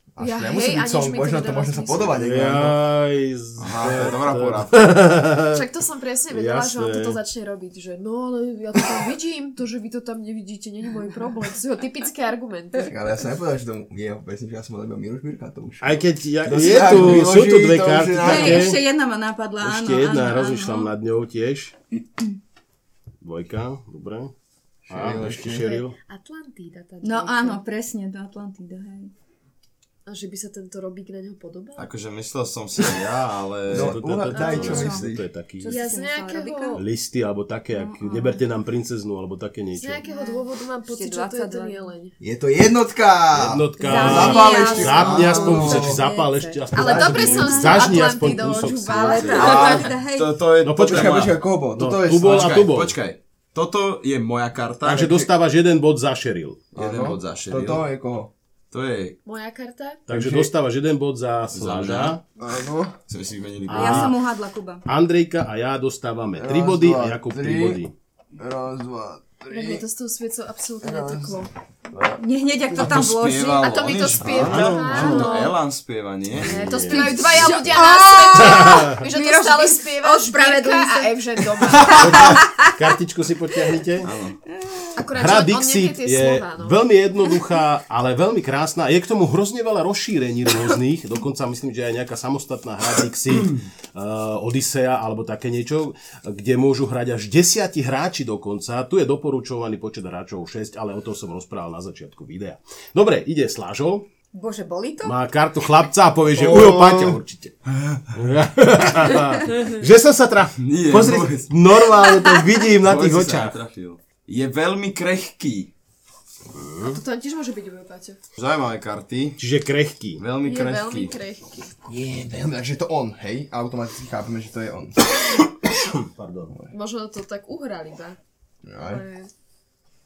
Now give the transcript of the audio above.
Až Ja, nemusí hej, byť aniž song, mi to možno to nedáva možno sa zmysel. podobať. Ja. Jaj, z- Aha, to je dobrá pora. Však to som presne vedela, že on Jasné. toto začne robiť, že no ale ja to tam vidím, to, že vy to tam nevidíte, není môj problém. To sú jeho typické argumenty. Ale ja som nepovedal, že to je pesnička, ja som ho iba Miroš Birka, to už. aj keď ja, To si je tak tu, vyloží, sú tu dve to už karty je také. Hej, ešte jedna ma napadla, áno, Ešte jedna, áno, rozmýšľam áno. nad ňou tiež. Dvojka, dobre. A Cheryl ešte ešte. Cheryl. Atlantída tá No dvojka. áno, presne, do Atlantida, hej. A že by sa tento robík na ňo podobal? Akože myslel som si aj ja, ale... No, Toto- Ula, toto- daj, toto- čo toto myslíš? je taký Čo Ja si z No, myslela, Robika? nejakého, listy, alebo také, ak neberte nám princeznu, alebo také z niečo. nejakého dôvodu mám pocit, že to je ten 22. jeleň. Je to jednotka! Jednotka. Zapál ešte. Zapni aspoň Áno. kúsok, zapál ešte aspoň. Ale zažni- dobre som s zažni aspoň Atlantidou kúsok odžubala. sveta. Atlantida, hej. To, to je, No počkaj, toto je Počkaj, moja. počkaj, koho bol? No, Toto je... tu bol a Počkaj, tu bol. počkaj. Toto je moja karta. Takže dostávaš jeden bod za Sheryl. Jeden Áno. bod za Sheryl. Toto je koho? To je... Moja karta? Takže Takže- dostávaš jeden bod za Slaža. Áno. Sme si vymenili A ja A- som uhadla Kuba. Andrejka a ja dostávame 3 Raz, body dva, a Jakub 3 tri. body. Raz, dva, Pre mňa to s tou sviecou absolútne netrklo. Nie hneď, ak to tam vloží. spieval A to mi to Oniž- spieva. Áno, Áno. áno. Elan spieva, nie? Ne, to spievajú dvaja ľudia na svete. Vieš, že to Miroš, stále vy- spieva Šbírka ospravedlňuj a sa. Evžen doma. Kartičku si potiahnite. Akurát, Hra že on- on nevie Dixit tie je slová, no. veľmi jednoduchá, ale veľmi krásna. Je k tomu hrozne veľa rozšírení rôznych. Dokonca myslím, že aj nejaká samostatná hra Dixit, uh, Odisea alebo také niečo, kde môžu hrať až desiati hráči dokonca. Tu je doporučovaný počet hráčov 6, ale o tom som rozprával na začiatku videa. Dobre, ide Slážol. Bože, boli to? Má kartu chlapca a povie, že ujo, Paťa určite. že som sa traf... Nie, Pozri, vôbec. normálne to vidím na tých Povedz, si očách. sa natrafil. Je veľmi krehký. To tam tiež môže byť ujo, Paťo. Zaujímavé karty. Čiže krehký. Veľmi Je krehký. veľmi krehký. Takže to on, hej? Automaticky chápeme, že to je on. Pardon. Možno to tak uhrali, tak? Aj.